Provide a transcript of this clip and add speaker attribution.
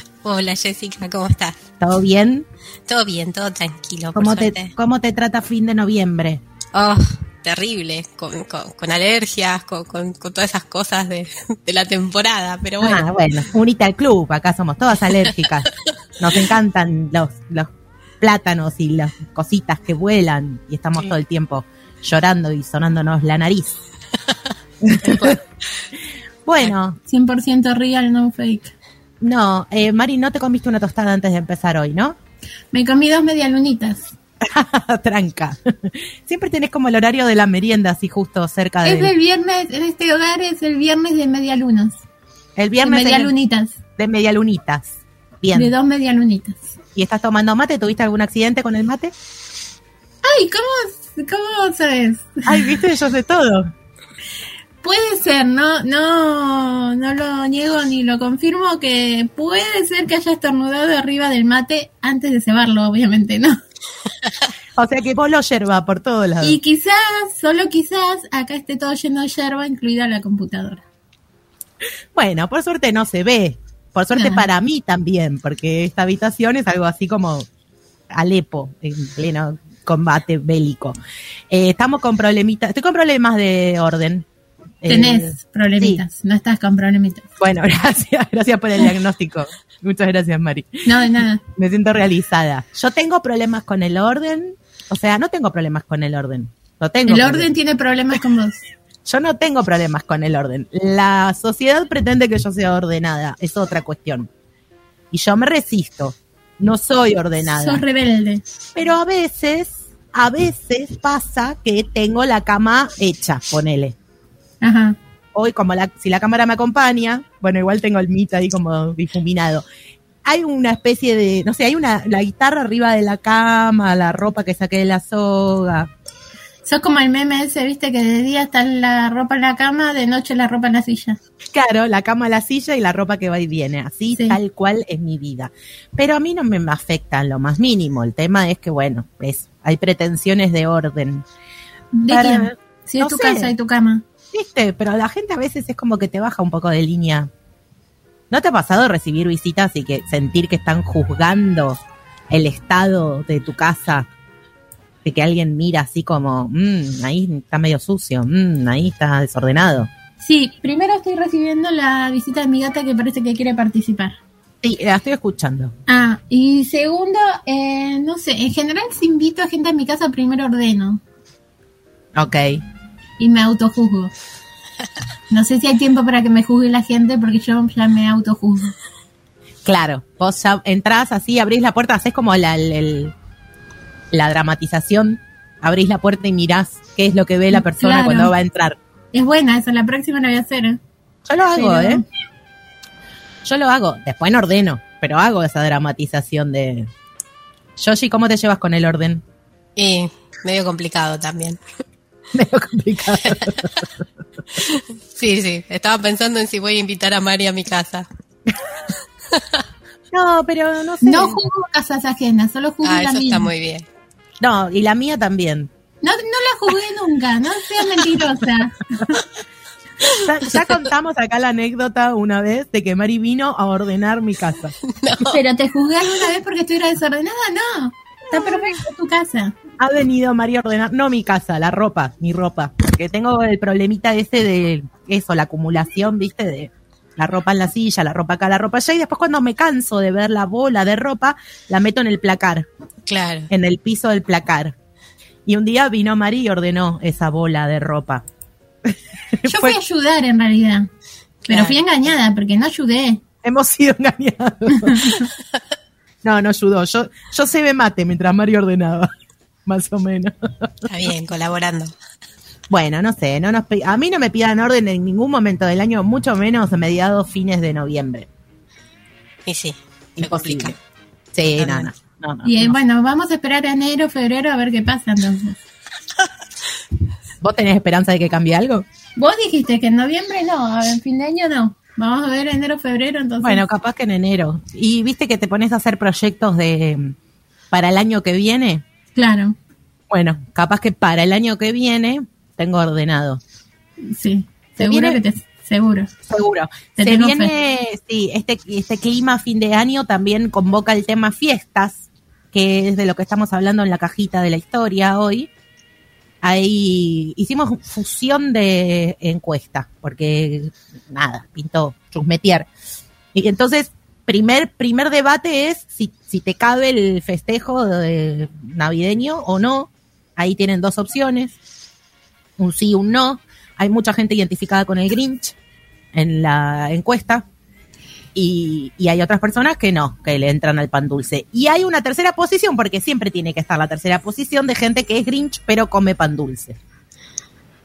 Speaker 1: Hola Jessica, ¿cómo estás?
Speaker 2: ¿todo bien?
Speaker 1: Todo bien, todo tranquilo, por
Speaker 2: ¿Cómo te. ¿Cómo te trata fin de noviembre?
Speaker 1: Oh, terrible, con, con- con alergias, con, con- con todas esas cosas de, de la temporada, pero bueno.
Speaker 2: Ah, bueno, unite al club, acá somos todas alérgicas. Nos encantan los, los plátanos y las cositas que vuelan y estamos
Speaker 1: Sí.
Speaker 2: todo el tiempo llorando y sonándonos la nariz. bueno,
Speaker 3: 100% real, no fake.
Speaker 2: No, eh, Mari, no te comiste una tostada antes de empezar hoy, ¿no?
Speaker 3: Me comí dos medialunitas.
Speaker 2: Tranca. Siempre tenés como el horario de la merienda así justo cerca de...
Speaker 3: Es el viernes, en este hogar es el viernes de medialunas.
Speaker 2: el viernes de,
Speaker 3: medialunitas.
Speaker 2: de medialunitas. Bien.
Speaker 3: De dos medialunitas.
Speaker 2: ¿Y estás tomando mate? ¿Tuviste algún accidente con el mate?
Speaker 3: Ay, ¿cómo, cómo sabes?
Speaker 2: Ay, viste, yo sé todo.
Speaker 3: Puede ser, no, no, no lo niego ni lo confirmo que puede ser que haya estornudado arriba del mate antes de cebarlo, obviamente, ¿no?
Speaker 2: O sea que vos lo yerba por todos lados.
Speaker 3: Y quizás, solo quizás, acá esté todo lleno de yerba, incluida la computadora.
Speaker 2: Bueno, por suerte no se ve. Por suerte
Speaker 3: Ah.
Speaker 2: para mí también, porque esta habitación es algo así como Alepo, en pleno combate bélico. Eh, estamos con problemitas, estoy con problemas de orden. Eh,
Speaker 3: Tenés problemitas, no estás con problemitas.
Speaker 2: bueno, gracias, gracias por el diagnóstico. Muchas gracias, Mari.
Speaker 3: No, de nada.
Speaker 2: Me siento realizada. Yo tengo problemas con el orden, o sea, no tengo problemas con el orden. No tengo
Speaker 3: El
Speaker 2: problemas.
Speaker 3: orden tiene problemas con vos.
Speaker 2: Yo no tengo problemas con el orden. La sociedad pretende que yo sea ordenada, es otra cuestión. Y yo me resisto. No soy ordenada.
Speaker 3: Sos rebelde.
Speaker 2: Pero a veces, a veces pasa que tengo la cama hecha, ponele.
Speaker 3: Ajá.
Speaker 2: Hoy, como la, si la cámara me acompaña, bueno, igual tengo el mito ahí como difuminado. Hay una especie de, no sé, hay una, la guitarra arriba de la cama, la ropa que saqué de la soga.
Speaker 3: Sos como el meme ese, viste, que de día está la ropa en la cama, de noche la ropa en la silla.
Speaker 2: Claro, la cama, la silla y la ropa que va y viene. Así,
Speaker 3: Sí.
Speaker 2: tal cual es mi vida. Pero a mí no me afecta en lo más mínimo. El tema es que, bueno, es, hay pretensiones de orden.
Speaker 3: ¿De
Speaker 2: Para-
Speaker 3: quién? Si es tu
Speaker 2: sé.
Speaker 3: casa y tu cama.
Speaker 2: Pero la gente a veces es como que te baja un poco de línea. ¿No te ha pasado recibir visitas y que sentir que están juzgando el estado de tu casa? De que alguien mira así como, "Mm, ahí está medio sucio, "Mm, ahí está desordenado.
Speaker 3: Sí, primero estoy recibiendo la visita de mi gata que parece que quiere participar.
Speaker 2: Sí, la estoy escuchando.
Speaker 3: Ah, y segundo, eh, no sé, en general si invito a gente a mi casa, primero ordeno
Speaker 2: Ok.
Speaker 3: Y me autojuzgo. No sé si hay tiempo para que me juzgue la gente porque yo ya me autojuzgo.
Speaker 2: Claro, vos ya entrás así, abrís la puerta, haces como la, el- la dramatización, abrís la puerta y mirás qué es lo que ve la persona
Speaker 3: Claro.
Speaker 2: cuando va a entrar.
Speaker 3: Es buena esa, la próxima la voy a hacer. ¿eh?
Speaker 2: Yo lo hago,
Speaker 3: Pero-
Speaker 2: ¿eh? Yo lo hago, después no ordeno, pero hago esa dramatización de... Yoshi, ¿cómo te llevas con el orden?
Speaker 1: Y medio complicado también.
Speaker 2: Medio complicado.
Speaker 1: Sí, sí, estaba pensando en si voy a invitar a Mari a mi casa.
Speaker 2: No, pero no sé.
Speaker 3: No juzgo casas ajenas, solo juzgo
Speaker 1: Ah,
Speaker 3: la
Speaker 1: eso
Speaker 3: mía.
Speaker 1: está muy bien.
Speaker 2: No, y la mía también.
Speaker 3: No, no la jugué nunca, no seas mentirosa.
Speaker 2: Ya, ya contamos acá la anécdota una vez de que Mari vino a ordenar mi casa.
Speaker 3: Pero te juzgué alguna vez porque estuviera desordenada, no. Está perfecto tu casa.
Speaker 2: Ha venido María a ordenar, no mi casa, la ropa, mi ropa. Porque tengo el problemita ese de eso, la acumulación, viste, de la ropa en la silla, la ropa acá, la ropa allá. Y después cuando me canso de ver la bola de ropa, la meto en el placar,
Speaker 1: Claro.
Speaker 2: en el piso del placar. Y un día vino María y ordenó esa bola de ropa.
Speaker 3: Yo fui a ayudar en realidad. Pero
Speaker 1: Claro.
Speaker 3: fui engañada porque no ayudé.
Speaker 2: Hemos sido engañados. no, no ayudó. Yo, yo se me mate mientras Mario ordenaba. Más o menos.
Speaker 1: Está bien, colaborando.
Speaker 2: Bueno, no sé, no nos a mí no me pidan orden en ningún momento del año, mucho menos a mediados, fines de noviembre.
Speaker 1: Y sí,
Speaker 2: Imposible.
Speaker 1: complica.
Speaker 2: Sí, no, no. no, no,
Speaker 3: Y
Speaker 2: no.
Speaker 3: bueno, vamos a esperar a enero, febrero a ver qué pasa entonces.
Speaker 2: ¿Vos tenés esperanza de que cambie algo?
Speaker 3: Vos dijiste que en noviembre no, en fin de año no. Vamos a ver enero, febrero entonces.
Speaker 2: Bueno, capaz que en enero. Y viste que te pones a hacer proyectos de para el año que viene.
Speaker 3: Claro,
Speaker 2: Bueno, capaz que para el año que viene tengo ordenado.
Speaker 3: sí.
Speaker 2: Se
Speaker 3: Seguro que te... Seguro.
Speaker 2: Seguro.
Speaker 3: Te
Speaker 2: Se viene, sí, este, este clima fin de año también convoca el tema fiestas, que es de lo que estamos hablando en la cajita de la historia hoy. Ahí hicimos fusión de encuesta, porque nada, pintó chusmetear. Y entonces, primer, primer debate es si, si te cabe el festejo de navideño o no. Ahí tienen dos opciones, un sí, un no. Hay mucha gente identificada con el Grinch en la encuesta. Y, y hay otras personas que no, que le entran al pan dulce. Y hay una tercera posición, porque siempre tiene que estar la tercera posición de gente que es Grinch, pero come pan dulce.